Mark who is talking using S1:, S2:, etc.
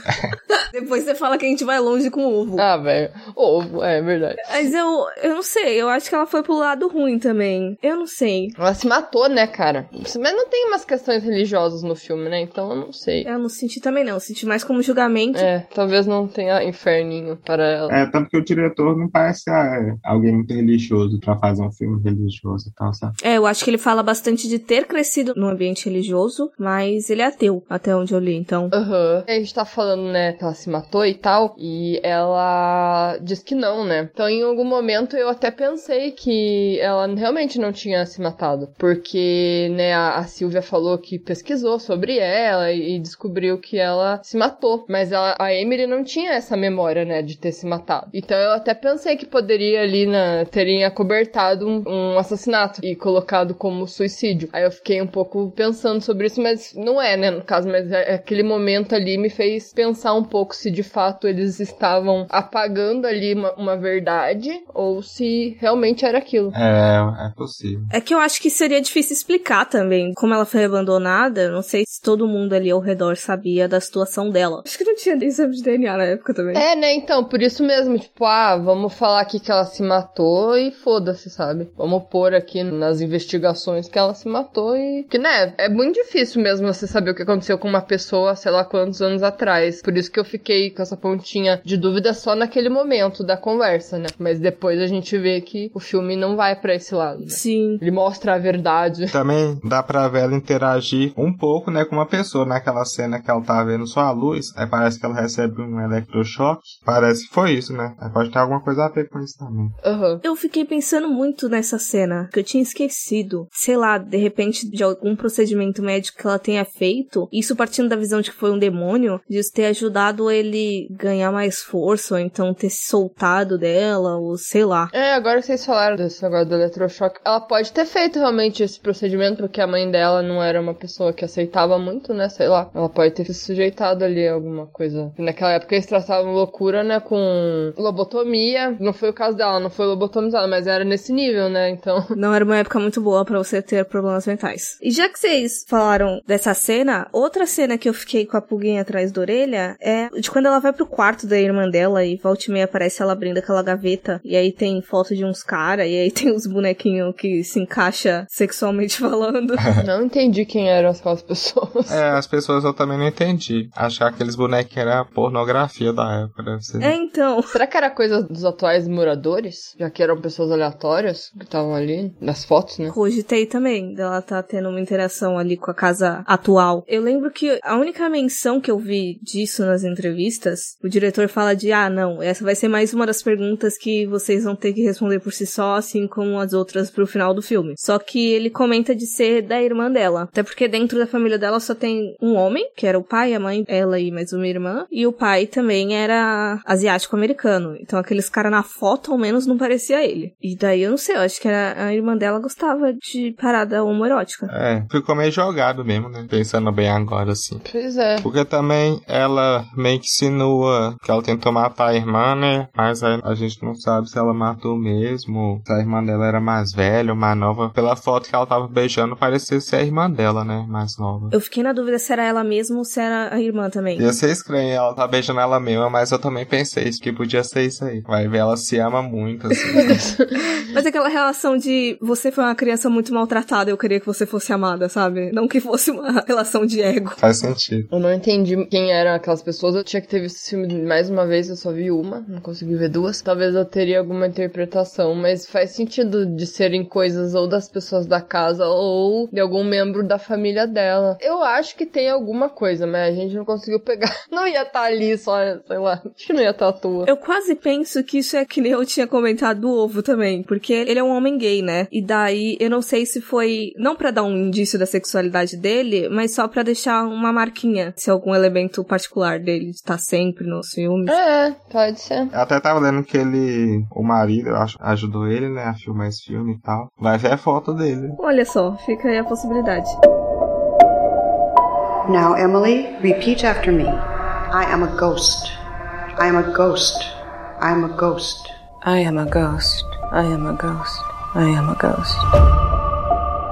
S1: Depois você fala que a gente vai longe com o ovo.
S2: ah, velho. Ovo, é verdade.
S1: Mas eu, eu não sei, eu acho que ela foi pro lado ruim também. Eu não sei.
S2: Ela se matou, né, cara? Mas não tem umas questões religiosas no filme, né? Então eu não sei.
S1: Eu não senti também não, eu senti mais como julgamento.
S2: É, talvez não tenha inferninho para ela.
S3: É, tanto que o diretor não parece ah, alguém muito religioso pra fazer um filme religioso e tal, sabe?
S1: É, eu acho que ele fala bastante de ter crescido num ambiente religioso, mas ele é ateu, até onde eu li, então.
S2: Aham. A gente tá falando, né, que ela se matou e tal, e ela diz que não, né? Então, em algum momento, eu até pensei que ela realmente não tinha se matado. Porque, né, a, Silvia falou que pesquisou sobre ela e, e descobriu que ela se matou. Mas ela, a Emily não tinha essa memória, né, de ter se matado. Então, eu até pensei que poderia ali, na, terem acobertado um, um assassinato e colocado como suicídio. Aí eu fiquei um pouco pensando sobre isso, mas não é, né, no caso, mas é, aquele momento ali me fez pensar um pouco se de fato eles estavam apagando ali uma, uma verdade ou se realmente era aquilo.
S3: É, é possível.
S1: É que eu acho que seria difícil explicar também. Como ela foi abandonada, não sei se todo mundo ali ao redor sabia da situação dela. Acho que não tinha nem exame de DNA na época também.
S2: É, né? Então, por isso mesmo, tipo, ah, vamos falar aqui que ela se matou e foda-se, sabe? Vamos pôr aqui nas investigações que ela se matou e. Que, né? É muito difícil mesmo você saber o que aconteceu com uma pessoa, sei lá quantos anos atrás. Por isso que eu fiquei com essa pontinha de dúvida só naquele momento da conversa, né? Mas depois a gente vê que o filme não vai pra esse lado. Né?
S1: Sim.
S2: Ele mostra a verdade.
S3: Também dá pra ver ela interagir um pouco, né, com uma pessoa. Naquela cena que ela tá vendo só a luz, aí parece que ela recebe um eletrochoque. Parece que foi isso, né? Aí pode ter alguma coisa a ver com isso também.
S2: Aham.
S1: Eu fiquei pensando muito nessa cena, que eu tinha esquecido. Sei lá, de repente, de algum procedimento médico que ela tenha feito, isso partindo da visão de que foi um demônio, de ter ajudado ele ganhar mais força, ou então ter se soltado dela, ou sei lá.
S2: É, agora vocês falaram desse negócio do eletrochoque. Ela pode ter feito realmente esse procedimento, porque a mãe dela não era uma pessoa que aceitava muito, né? Sei lá. Ela pode ter se sujeitado ali a alguma coisa. Naquela época eles tratavam loucura, né? Com lobotomia. Não foi o caso dela, não foi lobotomizada, mas era nesse nível, né? Então.
S1: Não era uma época muito boa para você ter problemas mentais. E já que vocês falaram dessa cena, outra cena que eu fiquei com a pulguinha atrás da orelha é de quando ela vai pro quarto da irmã dela e volta e meia aparece ela abrindo aquela gaveta e aí tem foto de uns caras e aí tem os bonequinhos que se encaixa sexualmente falando.
S2: não entendi quem eram aquelas pessoas.
S3: É, as pessoas eu também não entendi. Achar que aqueles bonecos era pornografia da época, deve ser.
S1: É, então.
S2: Será que era coisa dos atuais moradores? Já que eram pessoas aleatórias que estavam ali nas fotos, né?
S1: Cogitei também dela tá tendo uma interação ali com a casa atual. Eu lembro que a única menção que eu vi disso nas entrevistas, o diretor fala de, ah, não, essa vai ser mais uma das perguntas que vocês vão ter que responder por si só, assim como as outras pro final do filme. Só que ele comenta de ser da irmã dela. Até porque dentro da família dela só tem um homem, que era o pai, a mãe, ela e mais uma irmã. E o pai também era asiático-americano. Então aqueles caras na foto, ao menos, não parecia ele. E daí eu não sei, eu acho que a irmã dela gostava de parada homoerótica.
S3: É, ficou meio jogado mesmo, né? Pensando bem agora, assim.
S2: Pois é.
S3: Porque também ela meio que insinua que ela tentou matar a irmã, né? Mas a, a gente não sabe se ela matou mesmo, se a irmã dela era mais velha ou mais nova. Pela foto que ela tava beijando, parecia ser a irmã dela, né? Mais nova.
S1: Eu fiquei na dúvida se era ela mesma ou se era a irmã também.
S3: Ia ser estranho ela tá beijando ela mesma, mas eu também pensei isso, que podia ser isso aí. Vai ver, ela se ama muito, assim.
S1: mas aquela relação de você foi uma criança muito maltratada, eu queria que você fosse amada, sabe? Não que fosse uma relação de ego.
S3: Faz sentido.
S2: Eu não entendi quem eram aquelas pessoas. Eu tinha que ter visto esse filme mais uma vez, eu só vi uma, não consegui ver duas. Talvez eu teria alguma interpretação, mas faz sentido de serem coisas ou das pessoas da casa ou de algum membro da família dela. Eu acho que tem alguma coisa, mas a gente não conseguiu pegar. Não ia estar tá ali só, sei lá. Acho que não ia estar tá à toa.
S1: Eu quase penso que isso é que nem eu tinha comentado do ovo também, porque ele é um homem gay, né? E daí eu não sei se foi não para dar um indício da sexualidade dele, mas só para deixar uma marquinha, se algum elemento particular dele está sempre nos filmes.
S2: É, pode ser.
S3: Eu até tava lendo que ele, o marido, eu acho, ajudou ele, né, a filmar esse filme e tal. Vai ver a foto dele.
S1: Olha só, fica aí a possibilidade.
S4: Now, Emily, repeat after me. I am a ghost. I am a ghost. I am a ghost.
S5: I am a ghost. I am a ghost. I am a ghost.